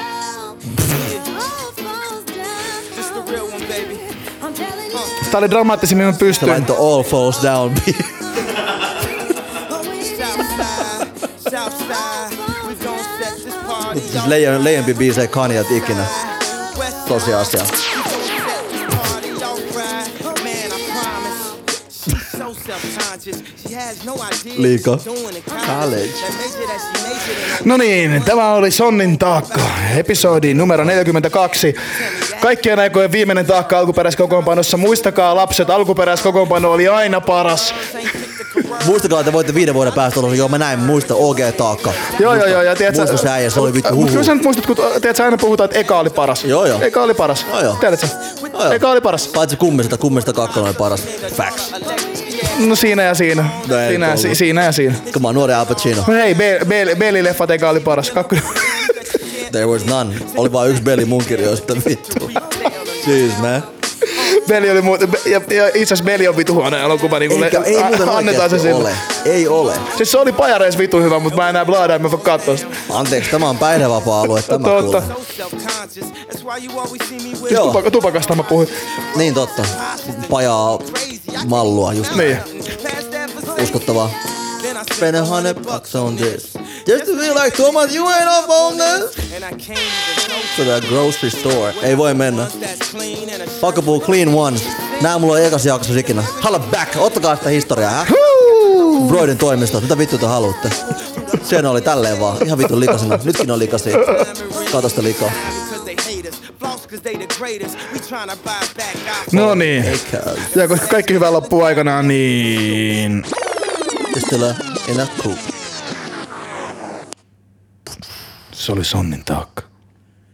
This the real one, baby. I'm telling you, Tää oli dramaattisimmin mä Se pystyn. laittoi All Falls Down Southside, Southside. We gon' set this party Siis leijon, leijonpi biisejä kanjat ikinä. West Tosiasia. party, alright. Man, I promise. She's so self-conscious. She has no idea. Liika. she's doing in College. That major that she majored in, I No niin, tämä oli Sonnin taakka, episodi numero 42. Kaikkien aikojen viimeinen taakka alkuperäiskokoonpanossa. Muistakaa lapset, alkuperäiskokoonpano oli aina paras. ain't picked the corrupt. Muistakaa, että voitte viiden vuoden päästä olla, joo mä näin, muista OG Taakka. Joo, joo, joo. Ja tiedätkö, Äh, Muista se äijä, se oli vittu Mut huhu. Kyllä sä nyt muistat, kun tiedätkö, aina puhutaan, että eka oli paras. Joo, joo. Eka oli paras. Joo, joo. Tiedätkö? Joo, joo. Eka oli paras. Paitsi kummista, kummista kakkonen oli paras. Facts. No siinä ja siinä. No ei siinä, ja, nyt si- ollut. siinä ja siinä. Come on, nuori Al Pacino. No hei, Be- Be- Bailey-leffat eka oli paras. Kakkonen. There was none. Oli vaan yksi beli mun kirjoista, vittu. Jeez, man. Beli oli muuten, Be- ja, ja itse asiassa Beli on vitu huono elokuva. Niin kuin Eikä, ei muuten annetaan se oikeasti sille. ole. Ei ole. Siis se oli pajareis vitu hyvä, mutta mä enää blaadaa, en mä voi katsoa sitä. Anteeksi, tämä on päihdevapaa-alue, tämä Totta. kuulee. So self-conscious. That's why you always see me with Joo. Tupaka, tupakasta mä puhuin. Niin totta. Pajaa mallua just. Niin. Uskottavaa. Then I Spend a hundred bucks on this. Just to be like Thomas, you ain't up on this. And I can't even know To the grocery store. Ei voi mennä. that's clean and a Pakko puhua clean ones. Nää mulla on ekas jakso ikinä. Holla back, ottakaa sitä historiaa, hä? Broiden toimistosta, mitä vittu te haluatte? Sen oli tälleen vaan, ihan vittu likasena. Nytkin on likasia. Kato sitä likaa. because they hate us. Floss because they the greatest. We tryna buy back our No niin. Eikä. Ja koska kaikki hyvä loppuu aikanaan, niin... Ystävä, enää cool. Se oli Sonnin taakka.